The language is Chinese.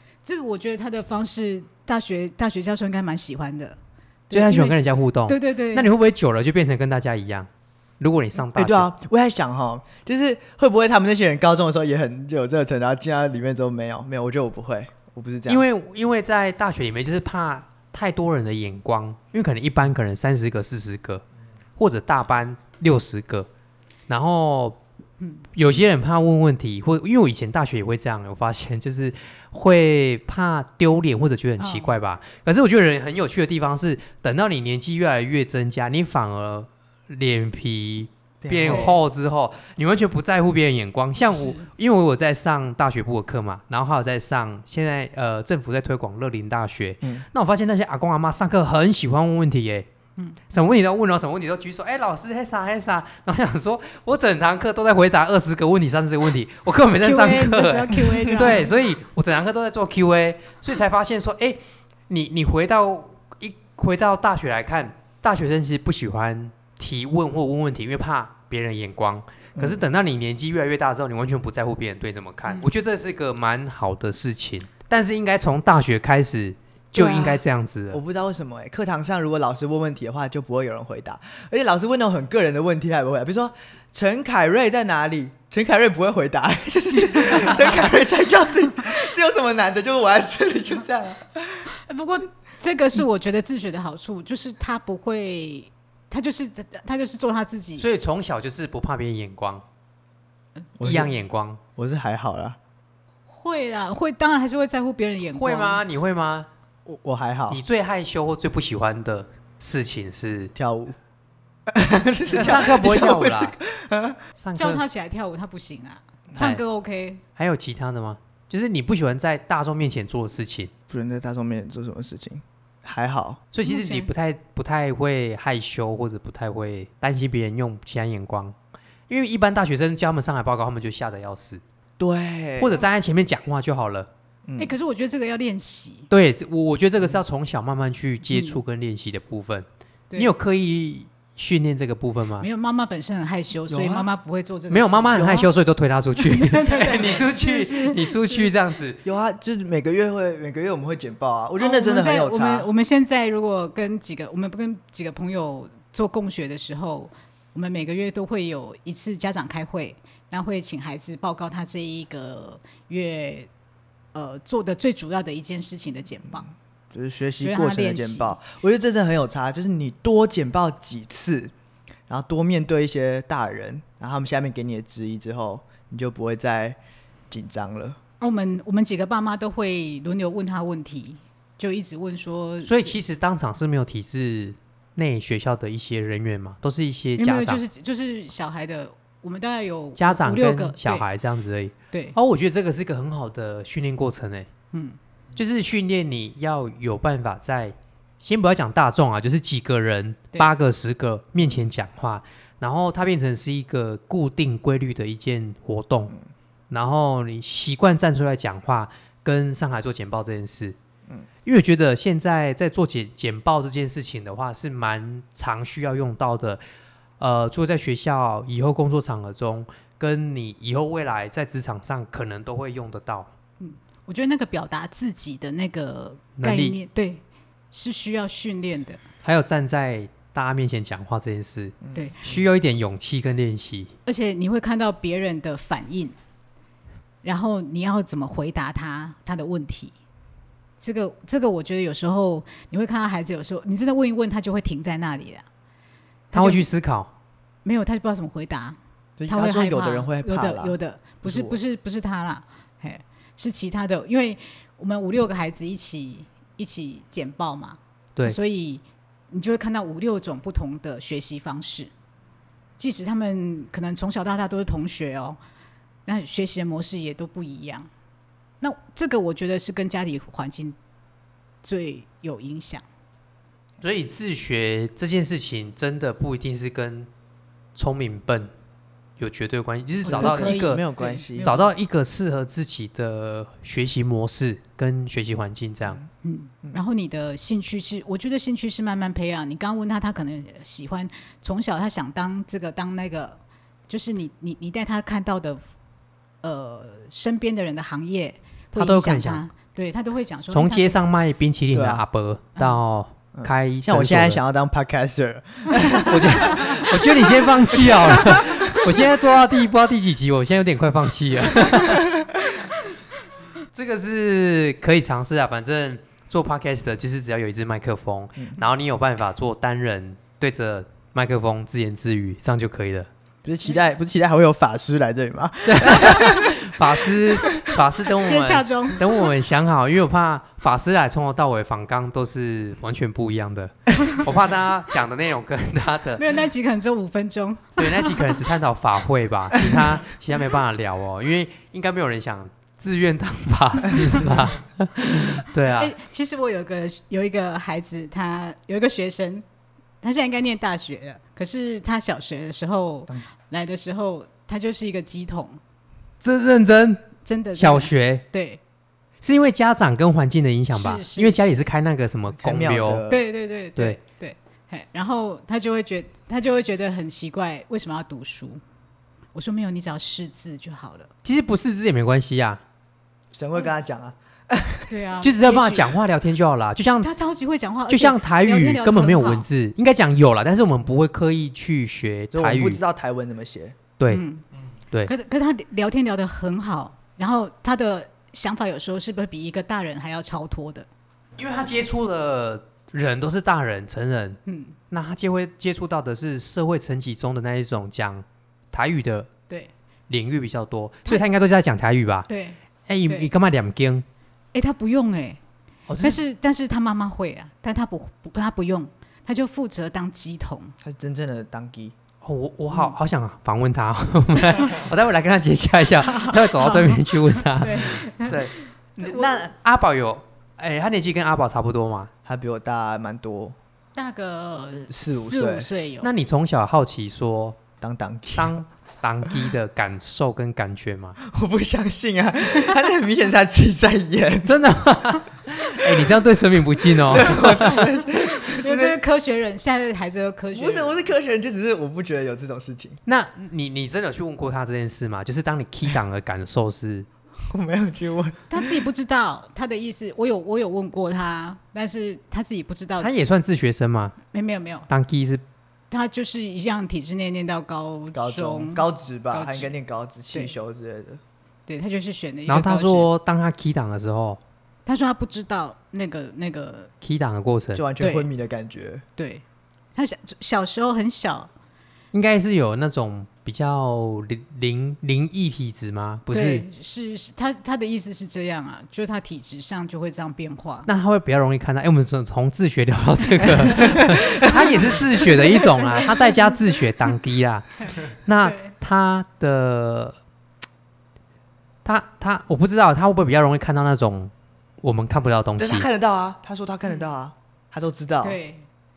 这个我觉得他的方式，大学大学教授应该蛮喜欢的，所以对他因喜欢为跟人家互动，对对对，那你会不会久了就变成跟大家一样？如果你上大哎、学，对啊，我在想哈，就是会不会他们那些人高中的时候也很有热忱，然后进到里面之后没有，没有，我觉得我不会，我不是这样，因为为因为在大学里面就是怕太多人的眼光，因为可能一班可能三十个、四十个，或者大班六十个，然后有些人怕问问题，或因为我以前大学也会这样，我发现就是会怕丢脸或者觉得很奇怪嗯吧。可是我觉得人很有趣的地方是，等到你年纪越来越增加，你反而脸皮啊变厚之后，你完全不在乎别人眼光。像我是，因为我在上大学部的课嘛，然后还有在上现在呃政府在推广乐龄大学，嗯那我发现那些阿公阿妈上课很喜欢问问题耶、嗯什么问题都问哦，什么问题都举手。哎、老师，嘿啥嘿啥， 然后我想说，我整堂课都在回答二十个问题、三十个问题，我根本没在 Q 上 A 你课、哎就只要 Q A 对，所以我整堂课都在做 Q&A，所以才发现说，哎、你你回到一回到大学来看，大学生其实不喜欢提问或问问题，因为怕别人眼光。可是等到你年纪越来越大之后，你完全不在乎别人对你怎么看，我觉得这是一个蛮好的事情。但是应该从大学开始就对啊应该这样子了。我不知道为什么哎、课堂上如果老师问问题的话，就不会有人回答，而且老师问那种很个人的问题，他也不会回答，比如说陈凯瑞在哪里，陈凯瑞不会回答， 就是陈凯瑞在教室，这有什么难的？就是我在这里就这样、啊，呃不过这个是我觉得自学的好处，就是他不会，他就是他就是做他自己。所以从小就是不怕别人眼光，我异是样眼光。我是还好啦，会啦，会当然还是会在乎别人的眼光。会？吗？你会吗？我我还好你，最害羞或最不喜欢的事情是跳舞。那上课不会跳舞 啦。上叫课他起来跳舞，他不行啊。哎唱歌 OK，还有其他的吗？就是你不喜欢在大众面前做的事情，不能在大众面前做什么事情，还好。所以其目实你前不太不太会害羞，或者不太会担心别人用其他眼光。因为一般大学生叫他们上海报告，他们就吓得要死，对，或者站在前面讲话就好了。哎、可是我觉得这个要练习。对，这我我觉得这个是要从小慢慢去接触跟练习的部分。对你有刻意训练这个部分吗没？有妈妈本身很害羞，所以有啊妈妈不会做这个事。啊没有，妈妈很害羞，所以都推她出 去。 你出是去，你出去这样子。有啊，就是每个月会每个月我们会简报啊，我我觉得那真的很有哦我差们。我们现在如果跟几个我们跟几个朋友做共学的时候，我们每个月都会有一次家长开会，然后会请孩子报告他这一个月呃做的最主要的一件事情的简报。就是学习过程就的让他简报，我觉得这真的很有差。就是你多简报几次，然后多面对一些大人，然后他们下面给你的质疑之后，你就不会再紧张了。那我们我们几个爸妈都会轮流问他问题，就一直问说，所以其实当场是没有体制内学校的一些人员嘛，都是一些有没家有长、就是就是小孩的，我们大概有家长五六个跟小，孩这样子而已。对对哦，我觉得这个是一个很好的训练过程诶，欸嗯，就是训练你要有办法在，先不要讲大众啊，就是几个人、对八个、十个面前讲话，然后它变成是一个固定规律的一件活动，嗯然后你习惯站出来讲话，跟上海做简报这件事。嗯因为我觉得现在在做简简报这件事情的话，是蛮常需要用到的。呃，除了在学校以后工作场合中，跟你以后未来在职场上可能都会用得到。我觉得那个表达自己的那个能概力念，对，是需要训练的。还有站在大家面前讲话这件事，嗯对，需要一点勇气跟练习。而且你会看到别人的反应，然后你要怎么回答他他的问题。这个这个，我觉得有时候你会看到孩子，有时候你真的问一问，他就会停在那里了。他会去思考，没有，他就不知道怎么回答，所以他会说害有怕的人会有怕啦的，有的不是不不是不是他啦，嘿，是其他的，因为我们五六个孩子一起一起简报嘛，对，所以你就会看到五六种不同的学习方式。即使他们可能从小到大都是同学哦，那学习的模式也都不一样。那这个我觉得是跟家里环境最有影响。所以自学这件事情真的不一定是跟聪明笨有绝对关系，就是我找觉得到可一以个没有对关系没有。找到一个适合自己的学习模式跟学习环境，这样嗯，然后你的兴趣是，我觉得兴趣是慢慢培养。你刚刚问他，他可能喜欢从小他想当这个当那个，就是你你你带他看到的，呃，身边的人的行业，会他都有影可能响想他，对他都会想说，从哎他街上卖冰淇淋嗯对的啊阿伯到嗯开像我诊所现在的想要当 podcaster，我觉得你先放弃好了。我现在做到第不知道第几集，我现在有点快放弃了。 这个是可以尝试啊，反正做 podcast 的就是只要有一支麦克风，然后你有办法做单人对着麦克风自言自语，这样就可以了。不是期待，不是期待还会有法师来这里吗？法师，法师等我接洽们中。等我们想好，因为我怕法师来从头到尾访纲都是完全不一样的， 我怕大家讲的内容跟他的没有那集可能只有五分钟，对，那集可能只探讨法会吧，其他其他没办法聊哦，因为应该没有人想自愿当法师吧？ 对啊哎、，其实我有个有一个孩子，他有一个学生，他现在应该念大学了，可是他小学的时候当来的时候，他就是一个鸡桶，这认真真的小学对是因为家长跟环境的影响吧是？是因为家里是开那个什么开公庙流，的，对对对对对，嘿，然后他就会觉他就会觉得很奇怪，为什么要读书？我说没有，你只要识字就好了。其实不识字也没关系啊，神会跟他讲啊，对啊， 就只要帮他也许，讲话聊天就好啦。就像他超级会讲话，而就且像台聊语天聊得根本没有很好文字，应该讲有啦，但是我们不会刻意去学所以我台们不语知。道台文怎么写。对，嗯对可是可是他聊天聊得很好，然后他的想法有时候是不是比一个大人还要超脱的？因为他接触的人都是大人、成人，嗯，那他就会接触到的是社会层级中的那一种讲台语的对领域比较多，所以他应该都是在讲台语吧？对，哎，你对你干嘛两根？哎，他不用哎、哦，这但是是但是他妈妈会啊，但他不不他不用，他就负责当鸡童。他是真正的当机，哦我我好好想访问他哦， 我待会来跟他接洽一下，待会走到对面去问他。 对 对，我那阿宝有，哎，他年纪跟阿宝差不多嘛？他比我大蛮多，大个四五五岁岁有。那你从小好奇说当当机。当当机的感受跟感觉吗？我不相信啊，他那很明显是他自己在演，真的吗？ 哎，你这样对生命不敬哦。 因为这是科学人，现在的孩子都科学人。 不是，我是科学人，就只是我不觉得有这种事情，那你你真的有去问过他这件事吗？就是当你 key 档的感受是，我没有去问。他自己不知道他的意思。 我有我有问过他，但是他自己不知哦道他。也算自学生吗？没没有没有，当 key 是他就是一样体制内念到高高中、高职高吧，职他应该念高职、汽修之类的。对他就是选的。然后他，说，当他 key 档的时候他说他不知道那个那个， ，key 档的过程就完全对昏迷的感觉。对他小小时候很小，应该是有那种比较灵灵灵异体质吗？不是，对是是他他的意思是这样啊，就是他体质上就会这样变化。那他会比较容易看到。哎、我们从从自学聊到这 个，他也是自学的一种啦，他在家自学当机 啦。那对他的他他我不知道他会不会比较容易看到那种我们看不到的东但西他。看得到啊，他说他看得到啊，他都知道。对，